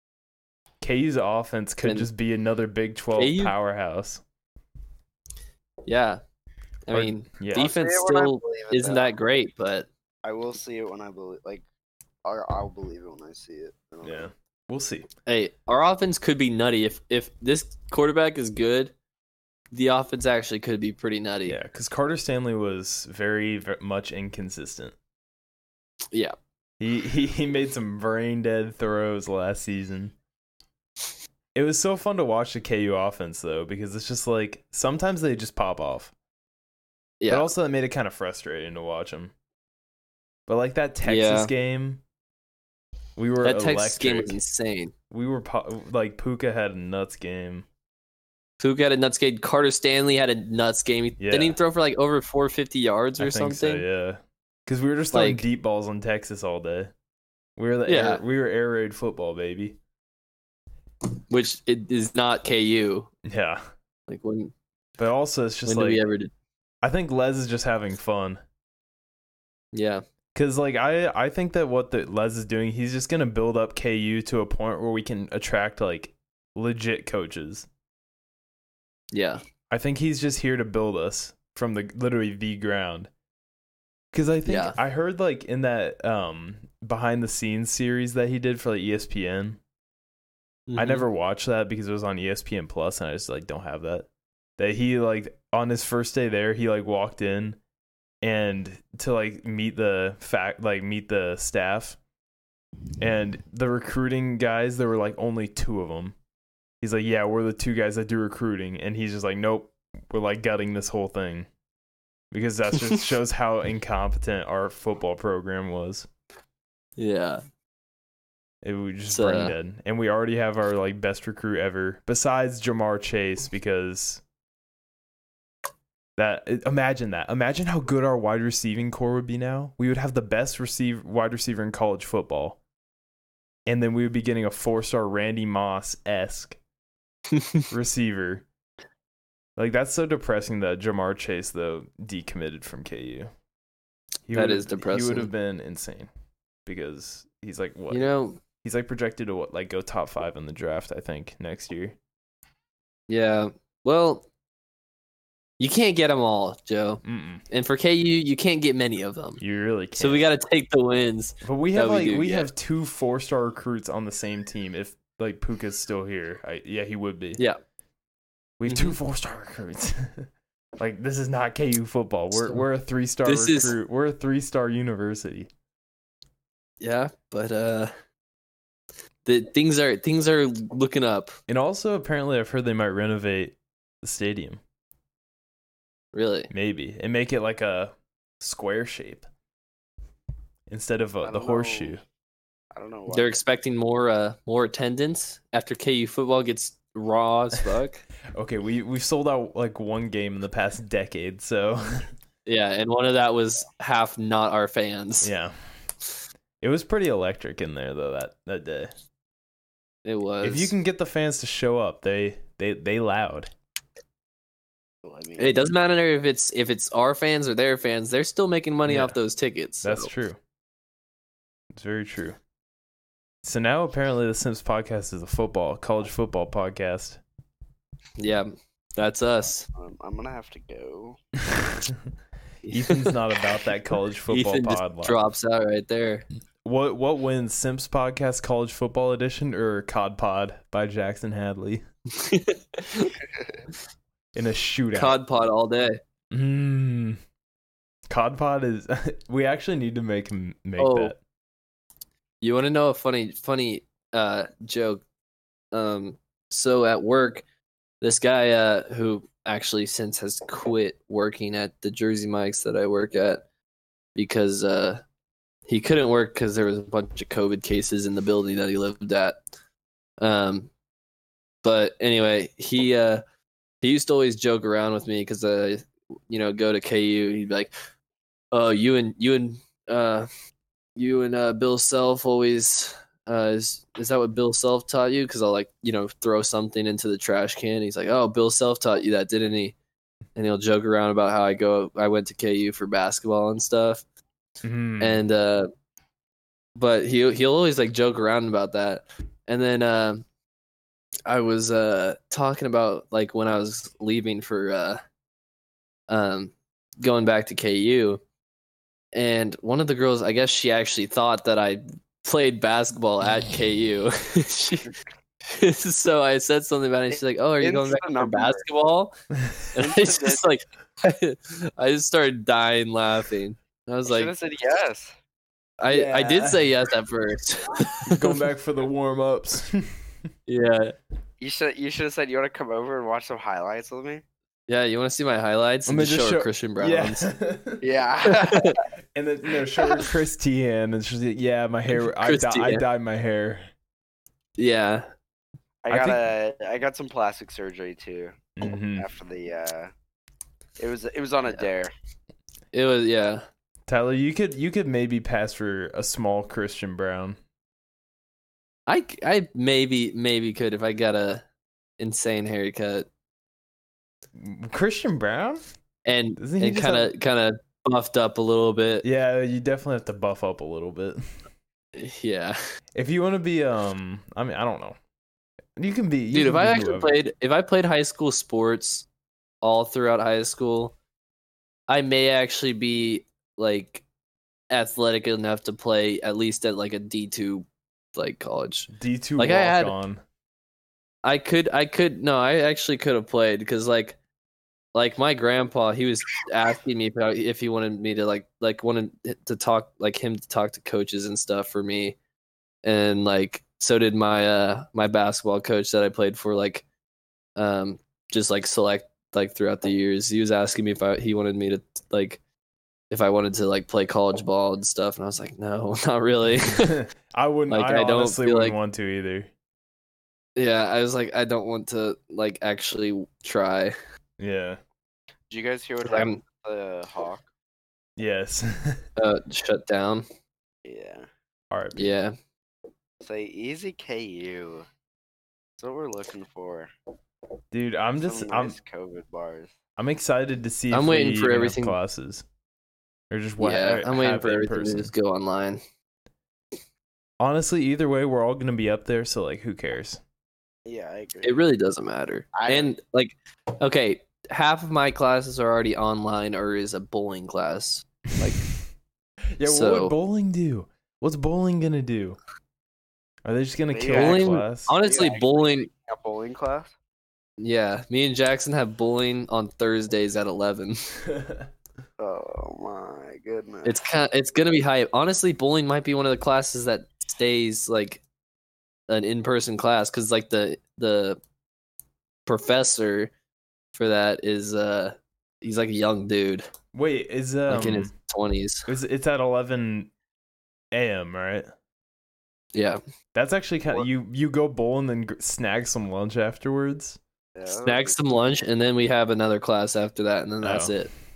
KU's offense could And- just be another Big Twelve KU powerhouse. yeah. I Or- mean, Yeah, I'll Deep- defense see it when I still believe it, isn't though. that great? But I will see it when I believe. Like, or I'll believe it when I see it. I don't yeah. know. We'll see. hey, our offense could be nutty if if this quarterback is good. The offense actually could be pretty nutty. Yeah, because Carter Stanley was very, ve- much inconsistent. Yeah. He, he he made some brain dead throws last season. It was so fun to watch the KU offense though, because it's just like sometimes they just pop off. Yeah. But also, that made it kind of frustrating to watch them. But like that Texas Yeah. game, we were that electric. Texas game was insane. we were po- like Puka had a nuts game. Fuke had a nuts game. Carter Stanley had a nuts game. He Yeah. Didn't he throw for like over 450 yards I or think something? so, yeah. Because we were just throwing Like- deep balls on Texas all day. We were the Yeah. air, we were air raid football, baby. Which it is not KU. Yeah. Like when But also, it's just when do like we ever did? I think Les is just having fun. Yeah, Cause like I I think that what the Les is doing, he's just gonna build up KU to a point where we can attract like legit coaches. yeah, I think he's just here to build us from the literally the ground. Cause I think Yeah. I heard like in that um behind the scenes series that he did for like E ESPN. I Mhm. never watched that because it was on E ESPN Plus, and I just like don't have that. That he like on his first day there, he like walked in and to like meet the fact like meet the staff and the recruiting guys. There were like only two of them. He's like, yeah, we're the two guys that do recruiting, and he's just like, nope, we're like gutting this whole thing because that just shows how incompetent our football program was. yeah, It was just So- brain dead. And we already have our like best recruit ever, besides Jamar Chase, because that imagine that. Imagine how good our wide receiving core would be now. We would have the best receive wide receiver in college football. And then we would be getting a four star Randy Moss esque receiver. Like that's so depressing that Jamar Chase though decommitted from KU. He That would is have- He depressing. would have been insane because he's like what you know, He's like projected to what, like go top five in the draft, I think, next year. yeah. Well, you can't get them all, Joe. Mm-mm. And for KU, you can't get many of them. You really can't. So we got to take the wins. but we have that we like we, do get. have two four star recruits on the same team. If like Puka's still here, I, yeah, he would be. Yeah. we have Mm-hmm. two four star recruits. like this is not KU football. We're So- we're a three star This is- recruit. We're a three star university. Yeah, but uh, the things are things are looking up. And also, apparently, I've heard they might renovate the stadium, Really, maybe, and make it like a square shape instead of I uh, the don't know- horseshoe. I don't know why. they're expecting more uh more attendance after KU football gets raw as fuck. Okay, we we've sold out like one game in the past decade, so yeah, and one of that was half not our fans. yeah. It was pretty electric in there though that that day. it was. If you can get the fans to show up, they they they loud. I mean, It doesn't matter if it's if it's our fans or their fans. They're still making money Yeah. off those tickets. That's so- true. It's very true. So now apparently the Sims podcast is a football college football podcast. Yeah, that's us. um, I'm gonna have to go. Ethan's not about that college football Ethan just pod life. drops out right there. What what wins Simps podcast college football edition or COD pod by Jackson Hadley in a shootout? Cod pod all day. Mm. Cod pod is. we actually need to make him make Oh. that. You want to know a funny funny uh joke? Um, so at work, this guy uh who actually since has quit working at the Jersey Mikes that I work at because uh he couldn't work because there was a bunch of COVID cases in the building that he lived at. Um, but anyway, he uh he used to always joke around with me because uh you know go to KU he'd be like, oh you and you and uh you and uh Bill Self always uh is is that what Bill Self taught you? Because I'll like you know throw something into the trash can. He's like, oh Bill Self taught you that, didn't he? And he'll joke around about how I go I went to KU for basketball and stuff Mm. and uh but he he'll always like joke around about that and then uh, i was uh talking about like when i was leaving for uh um going back to ku and one of the girls i guess she actually thought that i played basketball at ku she, so i said something about it and she's like oh are you going back for Instant number. basketball and i just like i just started dying laughing i was should like have said yes. I, I did Yeah. say yes at first. Going back for the warm ups. yeah. You should you should have said you want to come over and watch some highlights with me. Yeah, you want to see my highlights? Let And me just show, just her show- Christian Brown. Yeah. Yeah. and then no, show her Chris Tian, and she's like, yeah, my hair. I, Chris di- I Tian. dyed my hair. yeah. I I think- got a I got some plastic surgery too Mhm. after the uh it was it was on a Yeah. dare. It was yeah. Tyler, you could you could maybe pass for a small Christian Brown. I c- I maybe maybe could if I got a insane haircut Christian Brown? and Doesn't he and just kind have- of kind of buffed up a little bit. Yeah, you definitely have to buff up a little bit. yeah. If you want to be, um, I mean, I don't know. You can be, you dude can if i be actually whoever. played if i played high school sports all throughout high school i may actually be like athletic enough to play at least at like a d2 like college D two like, walk I had- on, i could i could no i actually could have played because like like my grandpa he was asking me if, I- if he wanted me to like like wanted to talk like him to talk to coaches and stuff for me and like so did my uh my basketball coach that i played for like um just like select like throughout the years he was asking me if I, he wanted me to like if i wanted to like play college ball and stuff and i was like no not really I wouldn't. Like, I, I don't honestly feel wouldn't like- want to either. yeah i was like i don't want to like actually try Yeah. Did you guys hear what happened i'm to the hawk? Yes. uh, shut down Yeah. All right. yeah Say easy KU. That's what we're looking for. dude. I'm just. Some I'm. nice COVID bars. I'm excited to see. I'm if waiting we for even have everything- Classes. Or just what? yeah, I'm waiting for everything Person. to just go online. Honestly, either way, we're all gonna be up there. So like, who cares? Yeah, I agree. It really doesn't matter. I- and like, okay, half of my classes are already online or is a bowling class. Like, yeah. what So- would bowling do? What's bowling gonna do? Are they just gonna They kill Bowling- the class? Honestly, Yeah. bowling. a bowling class? Yeah, me and Jackson have bowling on Thursdays at eleven. Oh my goodness. It's kind. It's gonna be hype. Honestly, bowling might be one of the classes that stays like an in-person class because like the the professor for that is uh he's like a young dude Wait, is um, like in his twenties. is- it's at 11 a.m. Right? Yeah. That's actually kind of What? you. You go bowl and then gr- snag some lunch afterwards. Yeah, that would snag be- some lunch and then we have another class after that and then that's Oh. it